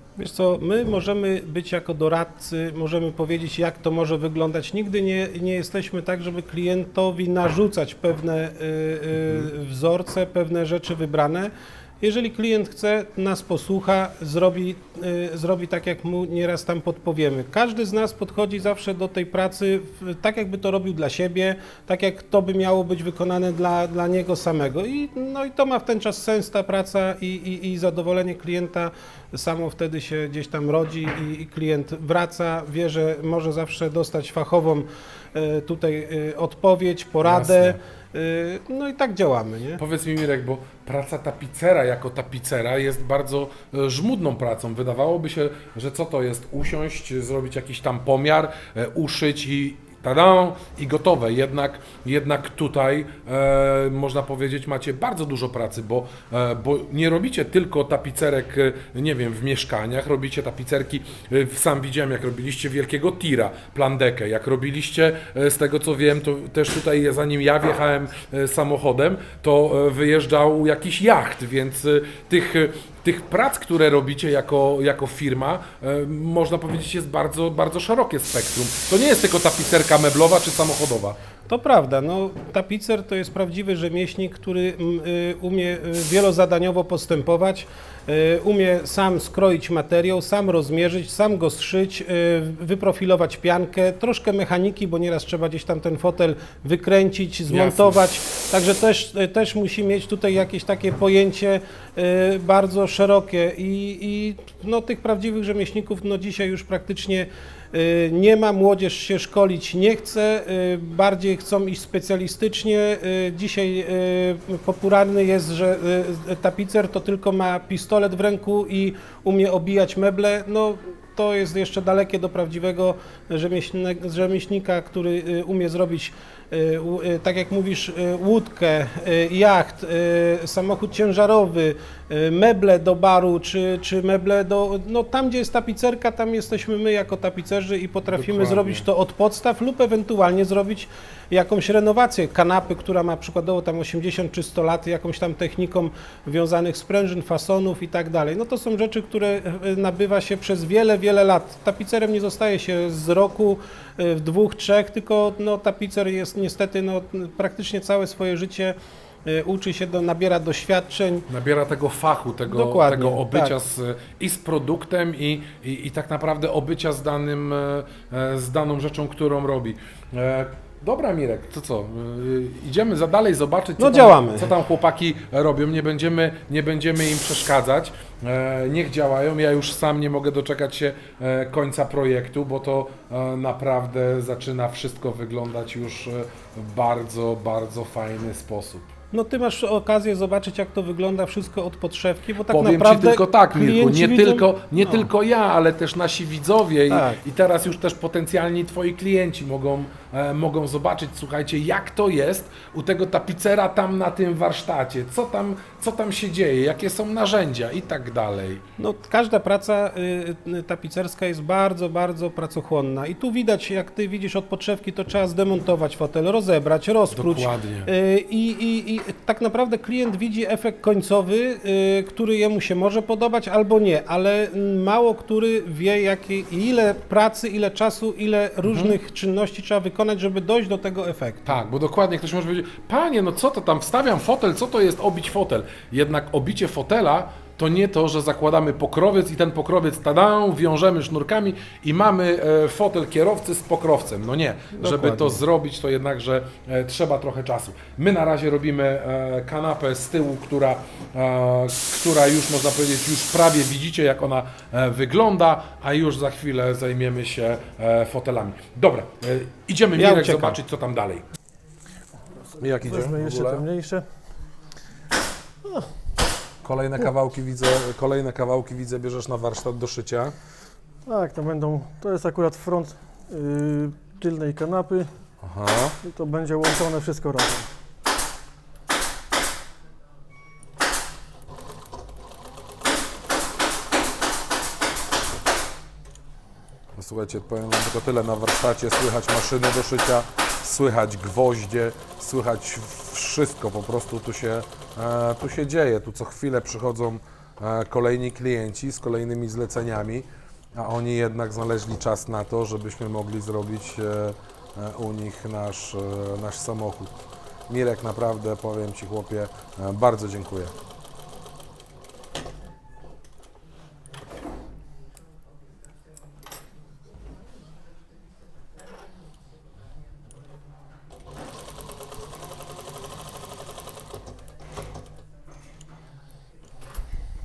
Wiesz co, my możemy być jako doradcy, możemy powiedzieć, jak to może wyglądać. Nigdy nie, nie jesteśmy tak, żeby klientowi narzucać pewne y, y, wzorce, pewne rzeczy wybrane. Jeżeli klient chce, nas posłucha, zrobi, y, zrobi tak, jak mu nieraz tam podpowiemy. Każdy z nas podchodzi zawsze do tej pracy w, tak, jakby to robił dla siebie, tak jak to by miało być wykonane dla, dla niego samego. I, no i to ma w ten czas sens, ta praca i, i, i zadowolenie klienta samo wtedy się gdzieś tam rodzi i, i klient wraca, wie, że może zawsze dostać fachową e, tutaj e, odpowiedź, poradę. E, No i tak działamy, nie? Powiedz mi Mirek, bo praca tapicera jako tapicera jest bardzo e, żmudną pracą. Wydawałoby się, że co to jest usiąść, zrobić jakiś tam pomiar, e, uszyć i i gotowe. Jednak, jednak tutaj e, można powiedzieć macie bardzo dużo pracy, bo, e, bo nie robicie tylko tapicerek, e, nie wiem, w mieszkaniach, robicie tapicerki, e, sam widziałem jak robiliście wielkiego tira, plandekę, jak robiliście, e, z tego co wiem, to też tutaj zanim ja wjechałem e, samochodem, to e, wyjeżdżał jakiś jacht, więc e, tych tych prac, które robicie jako, jako firma, e, można powiedzieć jest bardzo, bardzo szerokie spektrum. To nie jest tylko tapicerka meblowa czy samochodowa. To prawda, no, tapicer to jest prawdziwy rzemieślnik, który mm, y, umie y, wielozadaniowo postępować, umie sam skroić materiał, sam rozmierzyć, sam go strzyć, y, wyprofilować piankę, troszkę mechaniki, bo nieraz trzeba gdzieś tam ten fotel wykręcić, zmontować, także też, y, też musi mieć tutaj jakieś takie pojęcie bardzo szerokie i, i no, tych prawdziwych rzemieślników no, dzisiaj już praktycznie Nie ma, młodzież się szkolić nie chce, y, bardziej chcą iść specjalistycznie. Y, Dzisiaj y, popularny jest, że y, tapicer to tylko ma pistolet w ręku i umie obijać meble. No, to jest jeszcze dalekie do prawdziwego rzemieślnika, który y, umie zrobić, y, y, tak jak mówisz, y, łódkę, y, jacht, y, samochód ciężarowy, y, meble do baru, czy, czy meble do... No tam, gdzie jest tapicerka, tam jesteśmy my jako tapicerzy i potrafimy Dokładnie. zrobić to od podstaw lub ewentualnie zrobić jakąś renowację kanapy, która ma przykładowo tam 80 czy 100 lat, jakąś tam techniką wiązanych sprężyn, fasonów i tak dalej. No to są rzeczy, które e, nabywa się przez wiele, wiele lat. Tapicerem nie zostaje się z roku, e, w dwóch, trzech, tylko no, tapicer jest niestety no, praktycznie całe swoje życie e, uczy się, do, nabiera doświadczeń. Nabiera tego fachu, tego, Dokładnie, tego obycia tak. z, i z produktem i, i, i tak naprawdę obycia z, danym, z daną rzeczą, którą robi. Dobra Mirek, to co? e, Idziemy za dalej zobaczyć, co, No, tam, działamy. co tam chłopaki robią. Nie będziemy, nie będziemy im przeszkadzać. E, Niech działają. Ja już sam nie mogę doczekać się e, końca projektu, bo to e, naprawdę zaczyna wszystko wyglądać już e, w bardzo, bardzo fajny sposób. No ty masz okazję zobaczyć, jak to wygląda wszystko od podszewki, bo tak Powiem naprawdę Ci tylko tak, Mirku, nie, widzą- tylko, nie no. tylko ja, ale też nasi widzowie Tak. i, i teraz już też potencjalni Twoi klienci mogą, e, mogą zobaczyć, słuchajcie, jak to jest u tego tapicera tam na tym warsztacie, co tam, co tam się dzieje, jakie są narzędzia i tak dalej. No, każda praca y, y, tapicerska jest bardzo, bardzo pracochłonna. I tu widać, jak ty widzisz od podszewki, to trzeba zdemontować fotel, rozebrać, rozpróć. Dokładnie. Y, I, i, I tak naprawdę klient widzi efekt końcowy, y, który jemu się może podobać albo nie, ale mało który wie, jakie, ile pracy, ile czasu, ile różnych czynności trzeba wykonać, żeby dojść do tego efektu. Tak, bo dokładnie ktoś może powiedzieć, panie, no co to tam, wstawiam fotel, co to jest obić fotel? Jednak obicie fotela to nie to, że zakładamy pokrowiec i ten pokrowiec, tada, wiążemy sznurkami i mamy e, fotel kierowcy z pokrowcem. No nie, żeby Dokładnie. to zrobić, to jednakże e, trzeba trochę czasu. My na razie robimy e, kanapę z tyłu, która, która już można powiedzieć, już prawie widzicie jak ona wygląda, a już za chwilę zajmiemy się fotelami. Dobra, idziemy Ja Mirek uciekam. zobaczyć co tam dalej. Jak idzie Weźmy jeszcze te mniejsze. Kolejne kawałki widzę, kolejne kawałki widzę, bierzesz na warsztat do szycia. Tak, to będą, to jest akurat front yy, tylnej kanapy Aha. i to będzie łączone wszystko razem. Słuchajcie, powiem wam tylko tyle, na warsztacie słychać maszyny do szycia, słychać gwoździe, słychać wszystko, po prostu tu się, e, tu się dzieje, tu co chwilę przychodzą e, kolejni klienci z kolejnymi zleceniami, a oni jednak znaleźli czas na to, żebyśmy mogli zrobić e, u nich nasz, nasz samochód. Mirek, naprawdę powiem Ci chłopie, bardzo dziękuję.